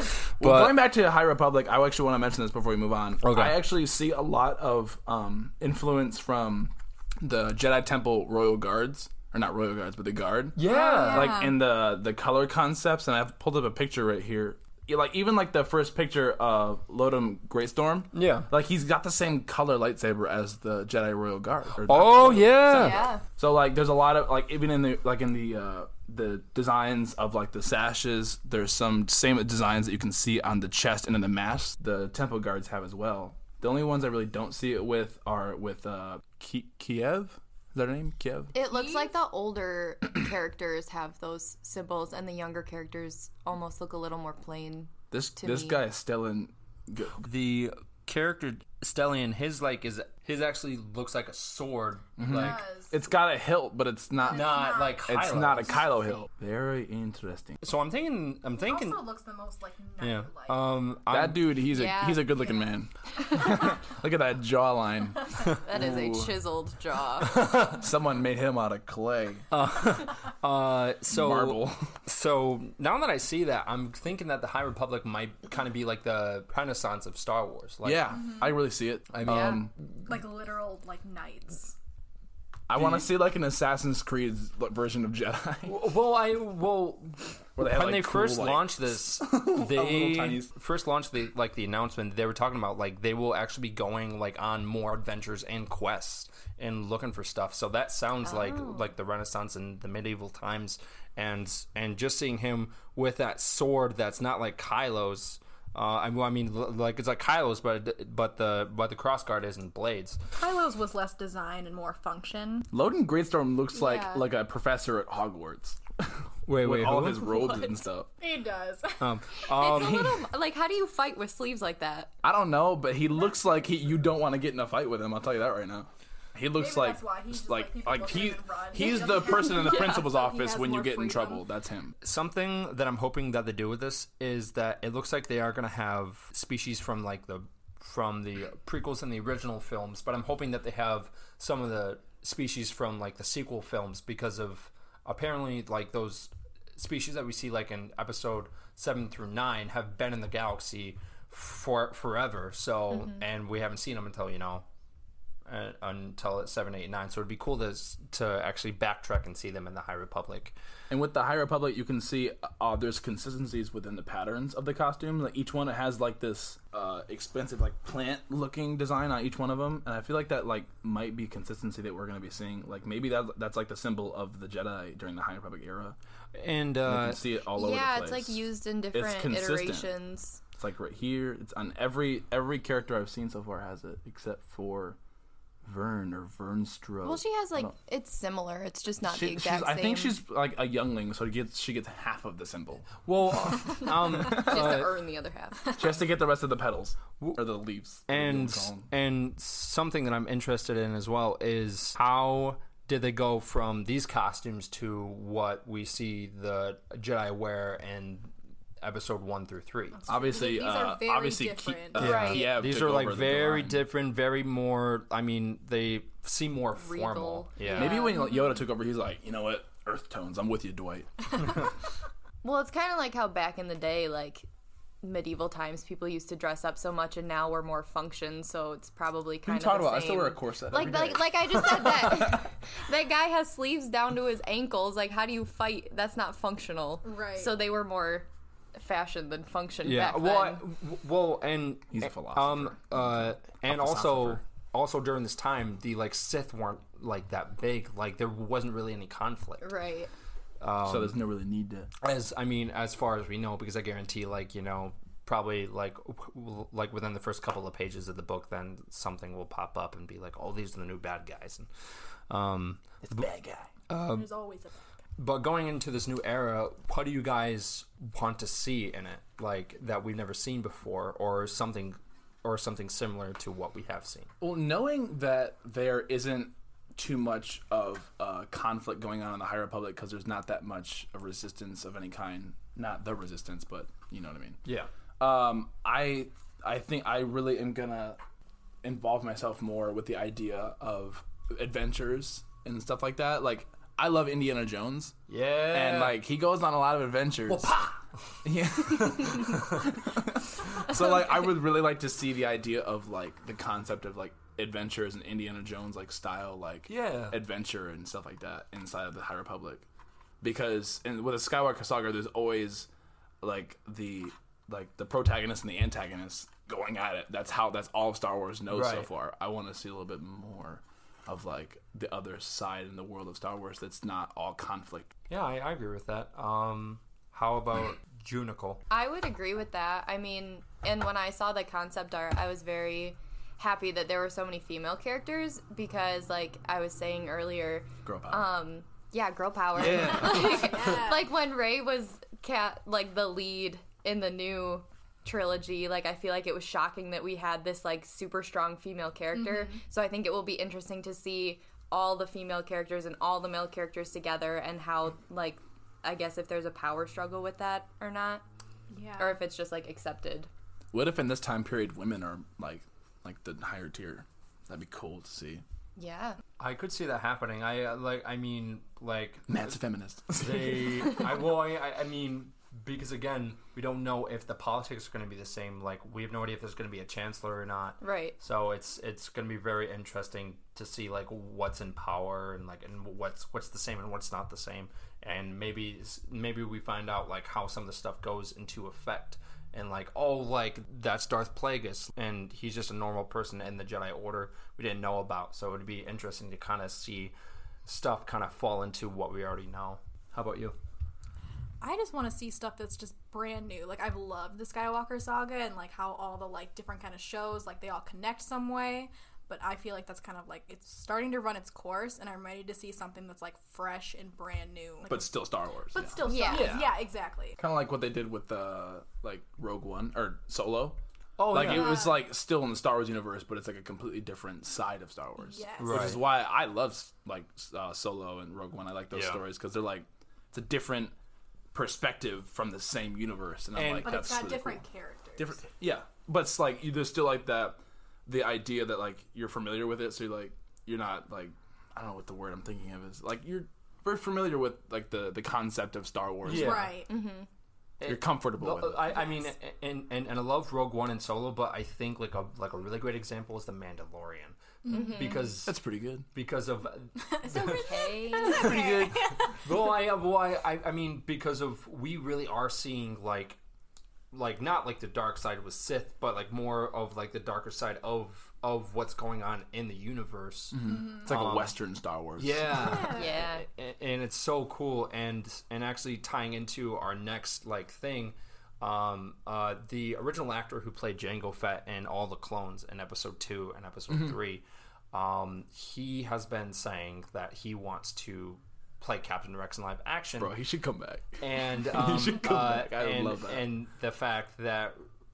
But- going back to High Republic, I actually want to mention this before we move on. Okay. I actually see a lot of um, influence from the Jedi Temple Royal Guards, or not Royal Guards, but the Guard. yeah like in the the color concepts and i've pulled up a picture right here Yeah, like even like the first picture of lodum greatstorm Yeah. like he's got the same color lightsaber as the jedi royal guard or- Oh yeah. yeah. so like there's a lot of like even in the like in the uh the designs of like the sashes there's some same designs that you can see on the chest and in the mask the temple guards have as well the only ones i really don't see it with are with uh Ki- kiev is that her name kiev It looks like the older characters have those symbols, and the younger characters almost look a little more plain. this this me. guy is still in good the character Stellian, his like is his actually looks like a sword, like It's got a hilt, but it's not. not like it's Kylo. not a Kylo hilt. Very interesting. So I'm thinking, I'm thinking, also looks the most like yeah. yeah. Um, That I'm, dude, he's a Yeah. he's a good looking man. Look at that jawline. That is a chiseled jaw. Someone made him out of clay, uh, so marble. so now that I see that, I'm thinking that the High Republic might kind of be like the Renaissance of Star Wars. Like, yeah, Mm-hmm. I really see it. I mean, um, like literal like knights. I want to see like an Assassin's Creed version of Jedi. Well, I well, Where when they had, like, they cool, first like- launched this, little they tiny- first launched the like the announcement. They were talking about like they will actually be going like on more adventures and quests and looking for stuff. So that sounds like like the Renaissance and the medieval times, and and just seeing him with that sword that's not like Kylo's. Uh, I mean, I mean, l- like it's like Kylo's, but but the but the crossguard isn't blades. Kylo's was less design and more function. Loden Greatstorm looks like Yeah. like a professor at Hogwarts Wait, with all his robes and stuff. It does. Um, it's a little like how do you fight with sleeves like that? I don't know, but he looks like he. You don't want to get in a fight with him. I'll tell you that right now. He looks Maybe like that's why he's just like, like people like look at he him and run. he's the person in the principal's So he office has when you more get in freedom. trouble. That's him. something that I'm hoping that they do with this is that it looks like they are going to have species from like the from the prequels and the original films, but I'm hoping that they have some of the species from like the sequel films because of apparently like those species that we see like in episode 7 through 9 have been in the galaxy for forever. So and we haven't seen them until, you know, uh, until it's 7 8 9. So it'd be cool to s- to actually backtrack and see them in the High Republic. And with the High Republic, you can see uh, there's consistencies within the patterns of the costume. Like each one has like this uh, expensive like plant looking design on each one of them, and I feel like that like might be consistency that we're gonna be seeing. Like maybe that that's like the symbol of the Jedi during the High Republic era. And You uh, can see it all over yeah, the it's place. like used in different consistent. iterations. It's like right here. It's on every every character I've seen so far has it, except for Vern or Vernstra. Well, she has like it's similar. It's just not the exact she's, same. I think she's like a youngling, so she gets she gets half of the symbol Well, um, she has to earn the other half. just to get the rest of the petals or the leaves. or and the column. and something that I'm interested in as well is how did they go from these costumes to what we see the Jedi wear in episode one through three? Um, obviously, These are uh, very obviously, different. Ki- uh, Right. Kiev These took are like over the very design. different, very more. I mean, they seem more formal. Yeah. Maybe when like, Yoda took over, he's like, you know what, Earth tones. I'm with you, Dwight. well, it's kind of like how back in the day, like medieval times, people used to dress up so much, and now we're more function. So it's probably kind of. talking the about? I Same. still wear a corset Like, every like, day. like I just said that that guy has sleeves down to his ankles. Like, how do you fight? That's not functional. Right. So they were more fashion than function. Yeah. Back well, then. I- w- well, and He's a Um, philosopher. uh, and also, philosopher. also during this time, the like Sith weren't like that big. Like there wasn't really any conflict. right. so there's no really need to. as I mean, as far as we know, because I guarantee, like you know, probably like w- w- like within the first couple of pages of the book, then something will pop up and be like, "Oh, these are the new bad guys." And, um, It's a bad guy. There's always a but going into this new era, what do you guys want to see in it, like that we've never seen before, or something, or something similar to what we have seen? Well, knowing that there isn't too much of uh, conflict going on in the High Republic because there's not that much of resistance of any kind. Not the resistance, but you know what I mean. Yeah. Um, I I think I really am gonna involve myself more with the idea of adventures and stuff like that. Like I love Indiana Jones. Yeah. And like he goes on a lot of adventures. Yeah. so like I would really like to see the idea of like the concept of like adventures and Indiana Jones like style like Yeah. adventure and stuff like that inside of the High Republic. Because and with a Skywalker saga there's always like the like the protagonist and the antagonist going at it. That's how that's all Star Wars knows so Right. far. I want to see a little bit more of like the other side in the world of Star Wars that's not all conflict. yeah, I, I agree with that. Um, how about Junicle? I would agree with that. I mean, and when I saw the concept art, I was very happy that there were so many female characters because, like I was saying earlier, Girl power. Um, yeah, girl power. like, like when Ray was cat, like the lead in the new trilogy. Like I feel like it was shocking that we had this like super strong female character. So I think it will be interesting to see all the female characters and all the male characters together and how like I guess if there's a power struggle with that or not yeah. or if it's just like accepted. What if in this time period women are like like the higher tier? That'd be cool to see. Yeah. I could see that happening. I uh, like. I mean, like Matt's a feminist. they I well I, I mean because again, we don't know if the politics are going to be the same. Like we have no idea if there's going to be a chancellor or not. Right. So it's it's going to be very interesting to see like what's in power and like and what's what's the same and what's not the same. And maybe s- maybe we find out like how some of the stuff goes into effect. And like oh like that's Darth Plagueis and he's just a normal person in the Jedi Order we didn't know about. So it'd be interesting to kind of see stuff kind of fall into what we already know. How about you? I just want to see stuff that's just brand new. Like I've loved the Skywalker saga and like how all the like different kind of shows like they all connect some way. But I feel like that's kind of like it's starting to run its course, and I'm ready to see something that's like fresh and brand new. Like, but still Star Wars. but still, Yeah. yeah, yeah, exactly. kind of like what they did with uh, like Rogue One or Solo. Oh, like yeah. it was like still in the Star Wars universe, but it's like a completely different side of Star Wars. Yes. which is Right. why I love uh, uh, Solo and Rogue One. I like those Yeah. stories because they're like it's a different perspective from the same universe, and I'm And- like But that's it's got really different cool. characters. Different, yeah. But it's like you- there's still like that the idea that like you're familiar with it, so you're like you're not like I don't know what the word I'm thinking of is like you're very familiar with like the the concept of Star Wars. Yeah. Right. Mm-hmm. you're comfortable Well, uh, with it. I, I mean, and, and and I love Rogue One and Solo, but I think like a like a really great example is The Mandalorian Mm-hmm. because That's pretty good. because of Okay. pretty good. well, I uh, well, I I mean because of we really are seeing like like not like the dark side with Sith, but like more of like the darker side of of what's going on in the universe. It's like a Western Star Wars. Mm-hmm. um, yeah. yeah. A- and it's so cool and and actually tying into our next like thing um uh the original actor who played Django Fett and all the clones in episode 2 and episode Mm-hmm. 3 um he has been saying that he wants to play Captain Rex in live action bro, he should come back. and um, should come uh, back. I would and, love that. and the fact that